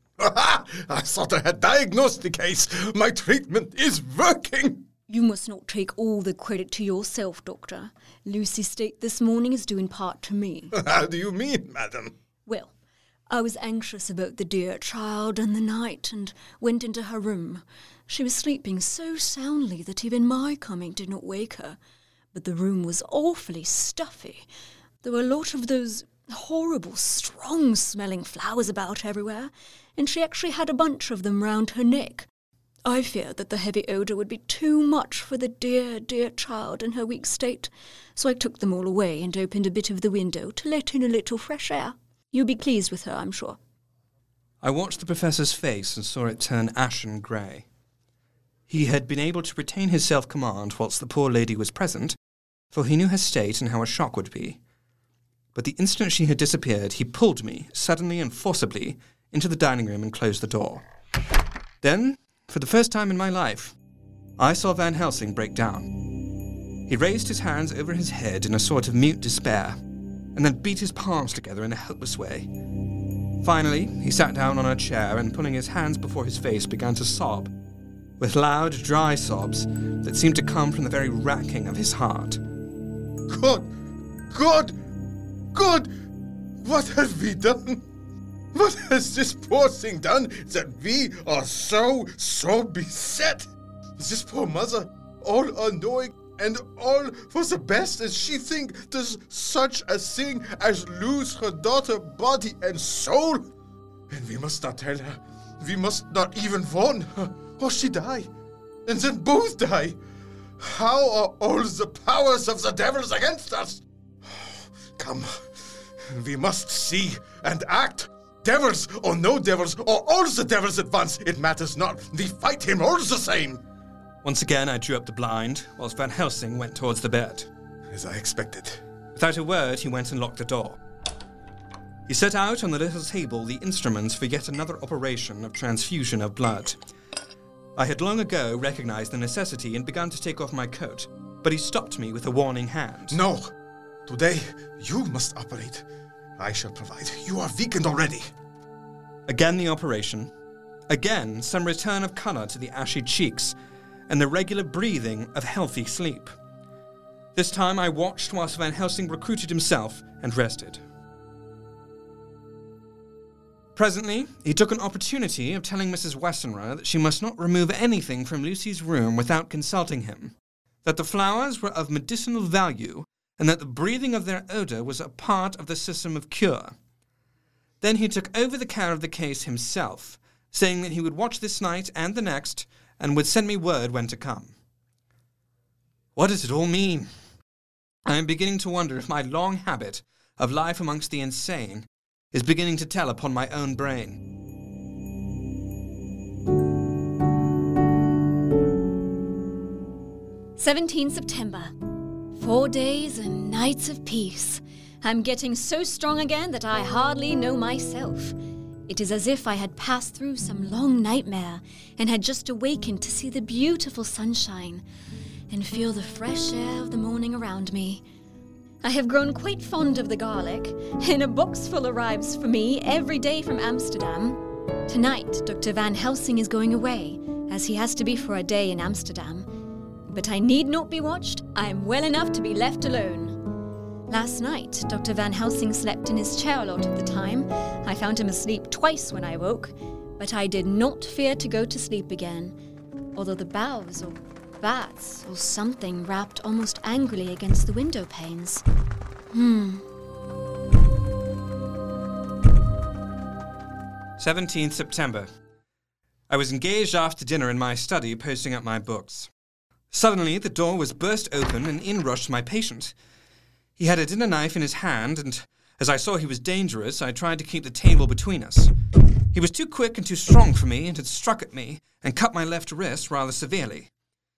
I thought I had diagnosed the case. My treatment is working. You must not take all the credit to yourself, Doctor. Lucy's state this morning is due in part to me. How do you mean, madam? Well, I was anxious about the dear child and the night and went into her room. She was sleeping so soundly that even my coming did not wake her. But the room was awfully stuffy. There were a lot of those horrible, strong smelling flowers about everywhere, and she actually had a bunch of them round her neck. I feared that the heavy odour would be too much for the dear, dear child in her weak state, so I took them all away and opened a bit of the window to let in a little fresh air. You'll be pleased with her, I'm sure. I watched the professor's face and saw it turn ashen grey. He had been able to retain his self command whilst the poor lady was present, for he knew her state and how a shock would be. But the instant she had disappeared, he pulled me, suddenly and forcibly, into the dining room and closed the door. Then, for the first time in my life, I saw Van Helsing break down. He raised his hands over his head in a sort of mute despair, and then beat his palms together in a helpless way. Finally, he sat down on a chair and, pulling his hands before his face, began to sob, with loud, dry sobs that seemed to come from the very racking of his heart. God, God, God, what have we done? What has this poor thing done that we are so, so beset? This poor mother, all unknowing and all for the best, and she think does such a thing as lose her daughter body and soul? And we must not tell her. We must not even warn her, or she die. And then both die. How are all the powers of the devils against us? Come, we must see and act. Devils or no devils, or all the devils at once, it matters not. We fight him all the same. Once again, I drew up the blind, whilst Van Helsing went towards the bed. As I expected. Without a word, he went and locked the door. He set out on the little table the instruments for yet another operation of transfusion of blood. I had long ago recognized the necessity and begun to take off my coat, but he stopped me with a warning hand. No. Today, you must operate. I shall provide. You are weakened already. Again the operation. Again some return of colour to the ashy cheeks, and the regular breathing of healthy sleep. This time I watched whilst Van Helsing recruited himself and rested. Presently, he took an opportunity of telling Mrs. Westenra that she must not remove anything from Lucy's room without consulting him, that the flowers were of medicinal value, and that the breathing of their odour was a part of the system of cure. Then he took over the care of the case himself, saying that he would watch this night and the next, and would send me word when to come. What does it all mean? I am beginning to wonder if my long habit of life amongst the insane is beginning to tell upon my own brain. Seventeen September. Four days and nights of peace. I'm getting so strong again that I hardly know myself. It is as if I had passed through some long nightmare and had just awakened to see the beautiful sunshine and feel the fresh air of the morning around me. I have grown quite fond of the garlic, and a boxful arrives for me every day from Amsterdam. Tonight, Dr. Van Helsing is going away, as he has to be for a day in Amsterdam. But I need not be watched, I am well enough to be left alone. Last night, Dr. Van Helsing slept in his chair a lot of the time. I found him asleep twice when I woke, but I did not fear to go to sleep again, although the boughs or bats or something rapped almost angrily against the window panes. Hmm. 17th September. I was engaged after dinner in my study posting up my books. Suddenly, the door was burst open and in rushed my patient. He had a dinner knife in his hand, and as I saw he was dangerous, I tried to keep the table between us. He was too quick and too strong for me and had struck at me and cut my left wrist rather severely.